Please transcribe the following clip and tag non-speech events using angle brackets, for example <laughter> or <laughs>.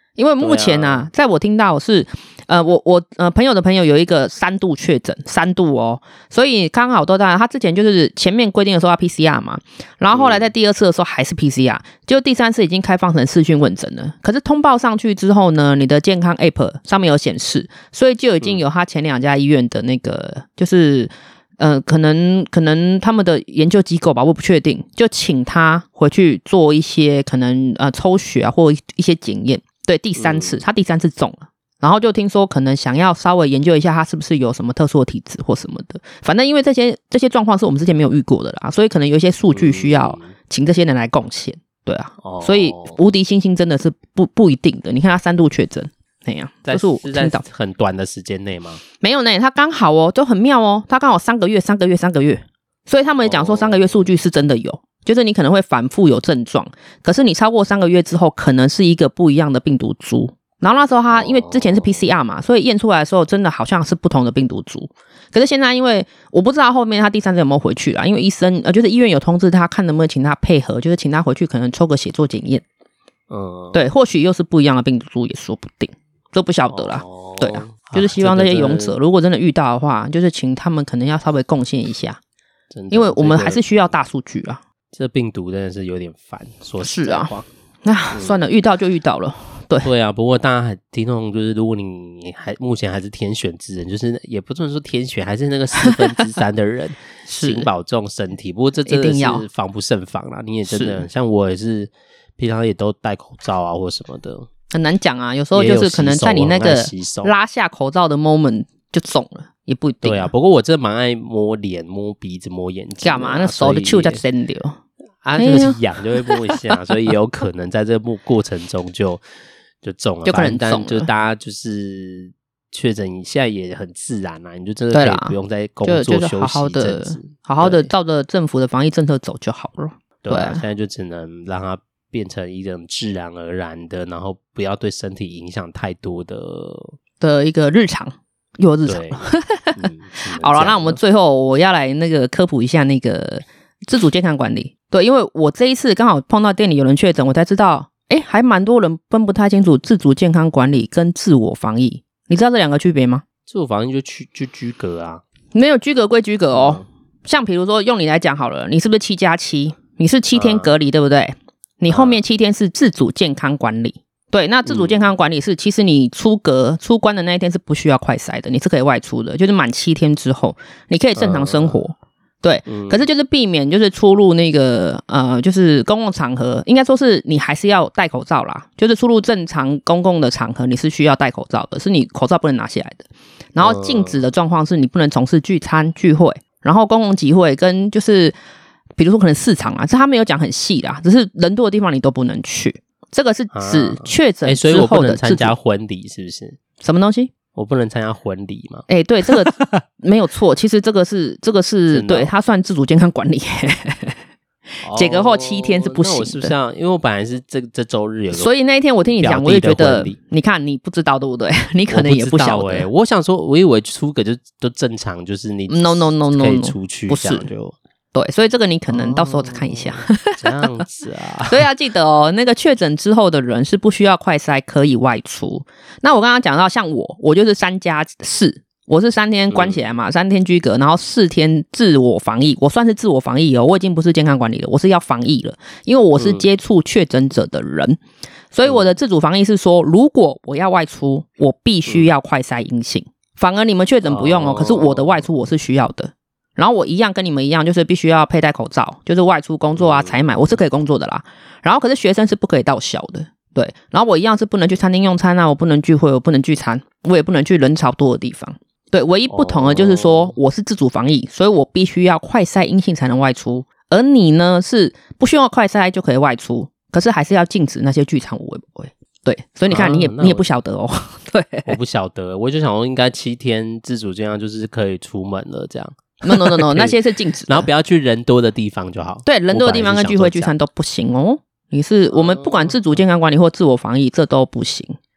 因为目前啊，在我听到是，呃，我我呃朋友的朋友有一个三度确诊，三度哦，所以刚好都在他之前就是前面规定的时候要 PCR 嘛，然后后来在第二次的时候还是 PCR，就第三次已经开放成视讯问诊了。可是通报上去之后呢，你的健康 App 上面有显示，所以就已经有他前两家医院的那个就是。呃，可能可能他们的研究机构吧，我不确定，就请他回去做一些可能呃抽血啊，或一些检验。对，第三次、嗯他第三次中了，然后就听说可能想要稍微研究一下他是不是有什么特殊的体质或什么的。反正因为这些这些状况是我们之前没有遇过的啦，所以可能有一些数据需要嗯请这些人来贡献。对啊，哦，所以无敌星星真的是不不一定的。你看他三度确诊，哎呀、在这是我是在听到很短的时间内吗？没有呢，他刚好哦，都很妙哦，他刚好三个月，三个月，三个月，所以他们也讲说哦三个月数据是真的有，就是你可能会反复有症状，可是你超过三个月之后，可能是一个不一样的病毒株。然后那时候他哦因为之前是 PCR 嘛，所以验出来的时候真的好像是不同的病毒株。可是现在因为我不知道后面他第三次有没有回去啦，因为医生呃就是医院有通知他看能不能请他配合，就是请他回去可能抽个血做检验，嗯，对，或许又是不一样的病毒株也说不定，这不晓哦，得啦。对啊就是啊希望这这个些真的勇者，如果真的遇到的话，就是请他们可能要稍微贡献一下，真的因为我们这个还是需要大数据啊。这病毒真的是有点烦，说实是在啊话。那、嗯算了，遇到就遇到了。对啊，不过大家还听众就是，如果你还目前还是天选之人，就是也不能说天选，还是那个四分之三的人， <laughs> 是请保重身体。不过这真一的定要是防不胜防啦，你也真的是像我也是，平常也都戴口罩啊或什么的，很难讲啊，有时候也就有是洗可能手在你啊那很爱个洗手拉下口罩的 moment 就中了，也不一定、对啊，，不过我真的蛮爱摸脸、摸鼻子、摸眼睛的啦。干嘛？那啊手所的以就叫真流。啊，哎就呀是痒就会摸一下，所以也有可能在这过过程中就就中了，就可能反正中了但就大家就是确诊，现在也很自然啦、你就真的对可啦以不用再工就作就是休好息好一阵的子，好好的对照着政府的防疫政策走就好了。对啊，现对在就只能让它变成一种自然而然的，然后不要对身体影响太多的的一个日常又有日常对， <laughs> 嗯、好了，那我们最最后我要来那个科普一下那个自主健康管理。对，因为我这一次刚好碰到店里有人确诊，我才知道，哎，还蛮多人分不太清楚自主健康管理跟自我防疫。你知道这两个区别吗？自我防疫就去就居隔啊，没有居隔归居隔嗯哦。像比如说用你来讲好了，你是不是七加七？你是七天嗯隔离，对不对？你后面七天是自主健康管理。对，那自主健康管理是，其实你出嗯格出关的那一天是不需要快筛的，你是可以外出的，就是满七天之后，你可以正常生活。对，嗯，可是就是避免就是出入那个呃，就是公共场合，应该说是你还是要戴口罩啦。就是出入正常公共的场合，你是需要戴口罩的，是你口罩不能拿下来的。然后禁止的状况是你不能从事聚餐聚会，然后公共集会跟就是比如说可能市场啊，这他没有讲很细啦，只是人多的地方你都不能去。这个是指啊确诊哎，所以之我后不的能自参主、加婚礼，是不是？什么东西？我不能参加婚礼嘛？哎、对，这个没有错。其实这个是这个是真的哦对，它算自主健康管理。解隔后七天是不哦那我行是不的是要？因为我本来是这这周日有个，所以那一天我听你表讲，弟我也觉的得婚礼，你看你不知道对不对？ <laughs> 你我可能也不知晓道得。欸我想说，我以为出个就都正常，就是你 No, no, no, no, 可以 no，出去，不是这样就对，所以这个你可能到时候再看一下。哦这样子啊。 <laughs> 所以要记得哦，那个确诊之后的人是不需要快筛，可以外出。那我刚刚讲到，像我，我就是三加四，我是三天关起来嘛，三天居隔，然后四天自我防疫，我算是自我防疫哦，我已经不是健康管理了，我是要防疫了，因为我是嗯接触确诊者的人，所以我的自主防疫是说，如果我要外出，我必须要快筛阴性。反而你们确诊不用哦，哦可是我的外出我是需要的。然后我一样跟你们一样，就是必须要佩戴口罩，就是外出工作啊、嗯采买，我是可以工作的啦。然后可是学生是不可以到校的，对。然后我一样是不能去餐厅用餐啊，我不能聚会，我不能聚餐，我也不能去人潮多的地方。对，唯一不同的就是说哦，我是自主防疫，所以我必须要快筛阴性才能外出，而你呢是不需要快筛就可以外出，可是还是要禁止那些剧场舞会不会？对，所以你看，啊你也、那你也我不晓得哦， <laughs> 对。我不晓 <laughs> 得，我就想说应该七天自主健康就是可以出门了这样， no no <laughs> no no，以那些是禁止的。然后不要去人多的地方就好。对人多的地方跟聚会聚餐都不行哦。你是我们不管自主健哦康管理或自我防疫，这都不行。